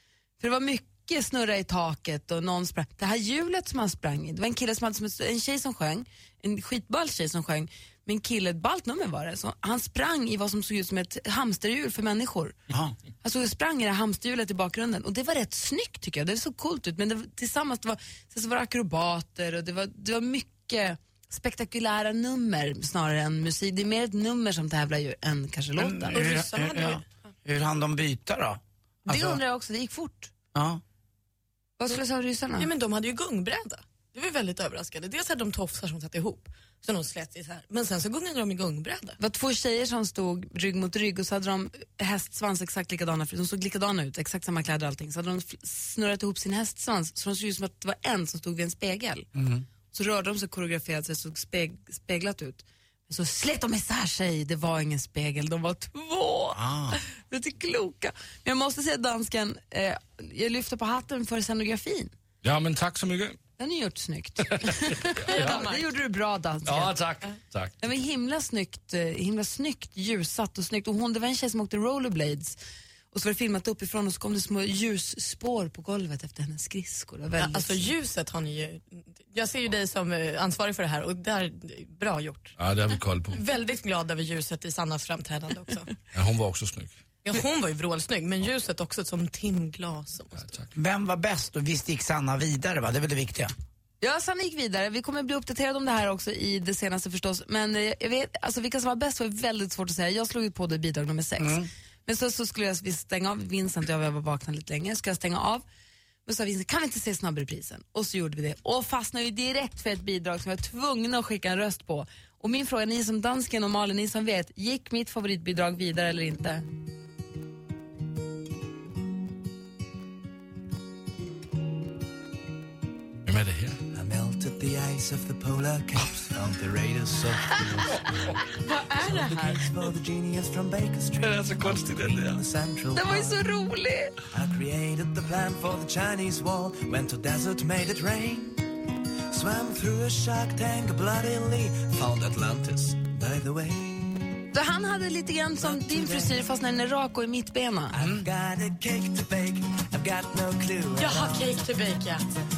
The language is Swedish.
För det var mycket hockey snurra i taket och någon sprang. Det här hjulet som han sprang i, det var en kille som hade som ett, en tjej som sjöng, en skitball tjej som sjöng, men en kille, ett ballt nummer var det, så han sprang i vad som såg ut som ett hamsterhjul för människor. Ja. Alltså jag sprang i det här hamsterhjulet i bakgrunden och det var rätt snyggt tycker jag. Det såg coolt ut men det, tillsammans det var, sen så var det akrobater och det var, det var mycket spektakulära nummer snarare än musik. Det är mer ett nummer som tävlar ju än kanske låten. Men eh, Mm. hur, hur, hur, hur hann de byta då? alltså- Det undrar jag också, det gick fort. Ja. Vad skulle jag säga om ryssarna? Ja, men de hade ju gungbräda. Det var ju väldigt överraskande. Dels hade de tofsar som satt ihop, så de slät isär. Men sen så gungade de i gungbräda. Det var två tjejer som stod rygg mot rygg och så hade de hästsvans exakt likadana, för de såg likadana ut, exakt samma kläder och allting. Så hade de fl- snurrat ihop sin hästsvans så de såg ut som att det var en som stod vid en spegel. Så rörde de sig koreograferat så det såg speg, speglat ut. Men så slet de isär sig, det var ingen spegel, de var två. Det är kloka. Men jag måste säga dansken, eh, jag lyfter på hatten för scenografin. Ja, men tack så mycket. Den är gjort snyggt. ja. Det gjorde du bra dansken. Ja, tack. tack. Det var himla snyggt, eh, himla snyggt ljussatt och snyggt. Och hon, det var en tjej som åkte rollerblades och så var det filmat uppifrån och så kom det små ljusspår på golvet efter hennes skridskor. Det var Ja, väldigt alltså snyggt. ljuset har ni ju... Jag ser ju dig som eh, ansvarig för det här och där, bra gjort. Ja, det har vi koll på. Väldigt glad över ljuset i Sannas framträdande också. Ja, hon var också snygg. Ja, hon var ju vrålsnygg, men ljuset också som timglas. Vem var bäst och visst gick Sanna vidare va? Det är väl det viktiga. Ja, Sanna gick vidare. Vi kommer bli uppdaterade om det här också i det senaste förstås. Men eh, jag vet, alltså, vilka som var bäst var väldigt svårt att säga. Jag slog ju på det i bidrag nummer sex. Men så, så skulle jag visst stänga av. Vincent och jag var vakna lite länge. Ska jag stänga av? Men så sa Vincent, kan vi inte se snabbreprisen? Och så gjorde vi det. Och fastnade ju direkt för ett bidrag som jag var tvungen att skicka en röst på. Och min fråga, ni som dansken och Malin, ni som vet, gick mitt favoritbidrag vidare eller inte? Vem är det här? I melted the ice of the polar caps, found the radius of Vad är det här? for the genius from Baker Street. Det är så konstigt det där. Central Det var ju så roligt! I created the plan for the Chinese wall. Went to desert, made it rain. Swam through a shark tank bloodily. Found Atlantis, by the way. Så han hade lite grann som din frisyr fast när den är rak och i mittbena. I've got a cake to bake. I've got no clue. Jag har cake to bake, ja.